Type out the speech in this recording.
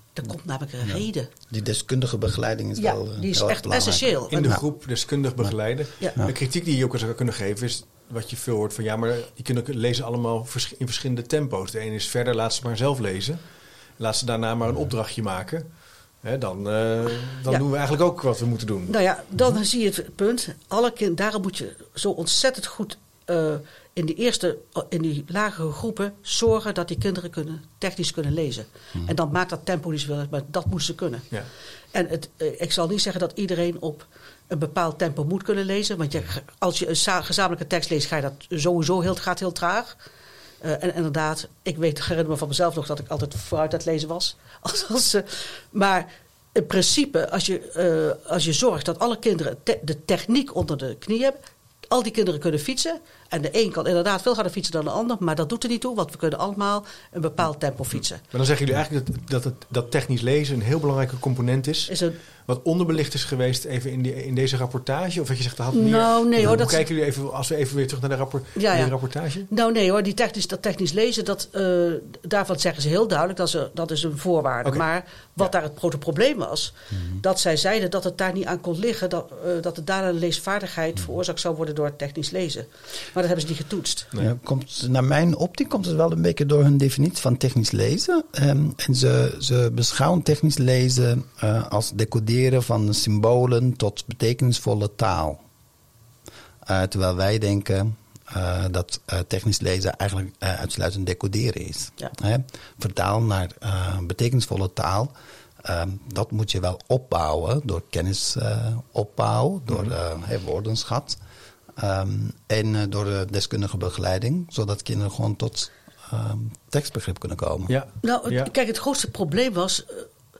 Er komt namelijk een reden. Die deskundige begeleiding is Ja, wel eh, die is echt belangrijk. essentieel. In de groep deskundig begeleiden. Ja. De kritiek die je ook zou kunnen geven is wat je veel hoort van ja, maar die kunnen lezen allemaal in verschillende tempo's. De ene is verder, laat ze maar zelf lezen. Laat ze daarna maar een opdrachtje maken. Hè, dan eh, dan Ja. doen we eigenlijk ook wat we moeten doen. Nou ja, dan zie je het punt. Alle kind, daarom moet je zo ontzettend goed eh, in die eerste, in die lagere groepen zorgen dat die kinderen kunnen, technisch kunnen lezen. En dan maakt dat tempo niet zoveel maar dat moeten ze kunnen. Ja. En het, eh, ik zal niet zeggen dat iedereen op een bepaald tempo moet kunnen lezen. Want je, als je een za- gezamenlijke tekst leest, ga je dat sowieso heel, gaat heel traag. Eh, en inderdaad, ik weet, herinner me van mezelf nog dat ik altijd vooruit aan het lezen was. Als, als, eh, maar in principe, als je, als je zorgt dat alle kinderen te- de techniek onder de knie hebben. Al die kinderen kunnen fietsen. En de een kan inderdaad veel harder fietsen dan de ander. Maar dat doet er niet toe, want we kunnen allemaal een bepaald tempo fietsen. Maar dan zeggen jullie eigenlijk dat, dat, het, dat technisch lezen een heel belangrijke component is. Is een, Wat onderbelicht is geweest even in, die, in deze rapportage? Of dat je zegt, dat had meer... Nou, nee, hoor, dat- kijken jullie even, als we even weer terug naar de, rapport, Ja, ja. die rapportage? Nou nee hoor, die technisch, dat technisch lezen, dat, eh, daarvan zeggen ze heel duidelijk, dat een- dat is een voorwaarde. Maar wat Ja. daar het grote probleem was, dat zij zeiden dat het daar niet aan kon liggen, dat, eh, dat het daar een leesvaardigheid veroorzaakt zou worden door het technisch lezen. Maar dat hebben ze niet getoetst. Nee. Ja, komt, naar mijn optiek komt het wel een beetje door hun definitie van technisch lezen. Ehm, en ze, ze beschouwen technisch lezen eh, als decoderen van symbolen tot betekenisvolle taal. Eh, terwijl wij denken eh, dat eh, technisch lezen eigenlijk eh, uitsluitend decoderen is. Ja. Hè? Vertaal naar betekenisvolle taal. ehm, dat moet je wel opbouwen door kennisopbouw, door eh, hè, woordenschat. Ehm, en eh, door de deskundige begeleiding, zodat kinderen gewoon tot ehm, tekstbegrip kunnen komen. Ja. Nou, het- Ja. kijk, het grootste probleem was.